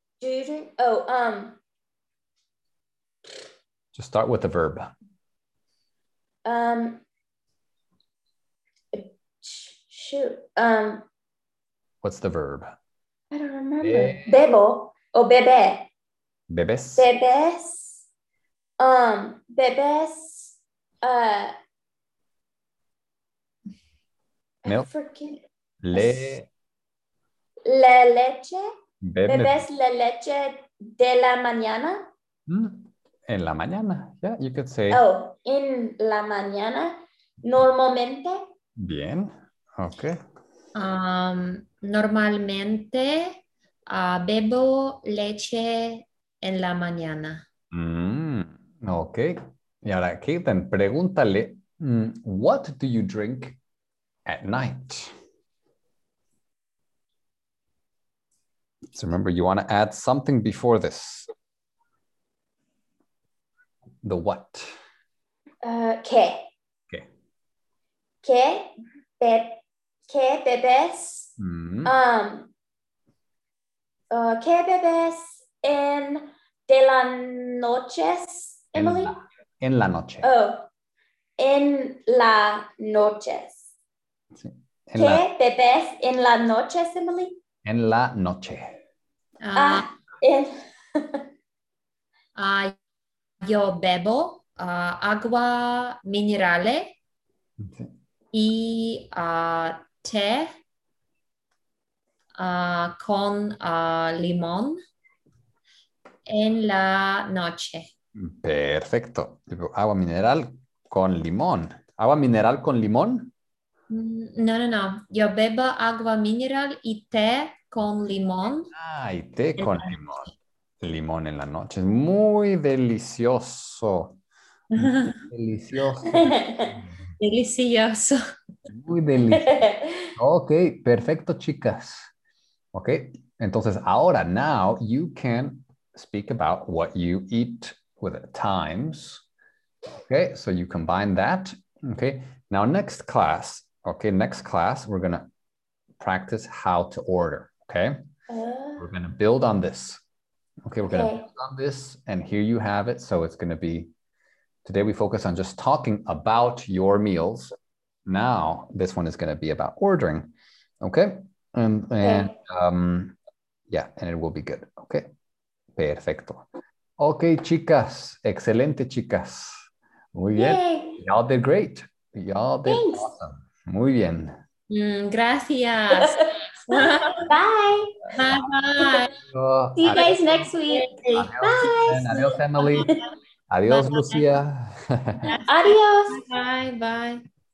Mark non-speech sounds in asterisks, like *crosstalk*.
do you drink? Oh. Um. Just start with the verb. Um, sh- shoot. Um, What's the verb? I don't remember. Be- Bebo or bebe. Bebes. Bebes. Um, bebes. Uh, Milk. I forget. Le La leche. bebes. Bebes la leche de la mañana. Mm, En la mañana. Yeah, you could say. Oh, en la mañana. Normalmente. Bien. Okay. Am, normalmente ah, bebo leche en la mañana. Mm, ok. Y ahora, Caitlin, pregúntale, mm, what do you drink at night? So remember, you want to add something before this. The what? Uh, ¿Qué? ¿Qué? ¿Qué? Be- ¿Qué bebes? Mm, Um, uh, ¿Qué bebes en de las noches, En Emily? la- en la noche. Oh, en las noches. En la, ¿Qué bebes en las noches, Emily? en la noche. Ah, Ah, en... *laughs* ah, yo bebo ah, agua minerale Sí. y ah, té ah, con ah, limón en la noche. Perfecto. Tipo, Agua mineral con limón. ¿Agua mineral con limón? Mm, No, no, no. Yo bebo agua mineral y té con limón. *laughs* Ah, y té con limón. Limón en la noche. Es muy delicioso. Muy delicioso. Delicioso. *laughs* Muy delicioso. Ok, perfecto, chicas. Ok, entonces ahora, now you can speak about what you eat with the times. Okay, so you combine that. Okay, now next class, okay, next class, we're gonna practice how to order. Okay, Ah, we're gonna build on this. Okay, we're gonna Okay. build on this, and here you have it. So it's gonna be today we focus on just talking about your meals. Now this one is gonna be about ordering. Okay, and and um, yeah, and it will be good. Okay, perfecto. Okay, chicas, excelente, chicas. Muy bien. yay. Y'all did great. Y'all did Thanks. awesome. Muy bien. Mm, gracias. *laughs* bye *laughs* Bye. bye. Uh, See you adiós. guys next week. Adiós, Bye. Jen. Adiós, *laughs* Emily. Adiós, Lucia. *laughs* Adios. Bye bye.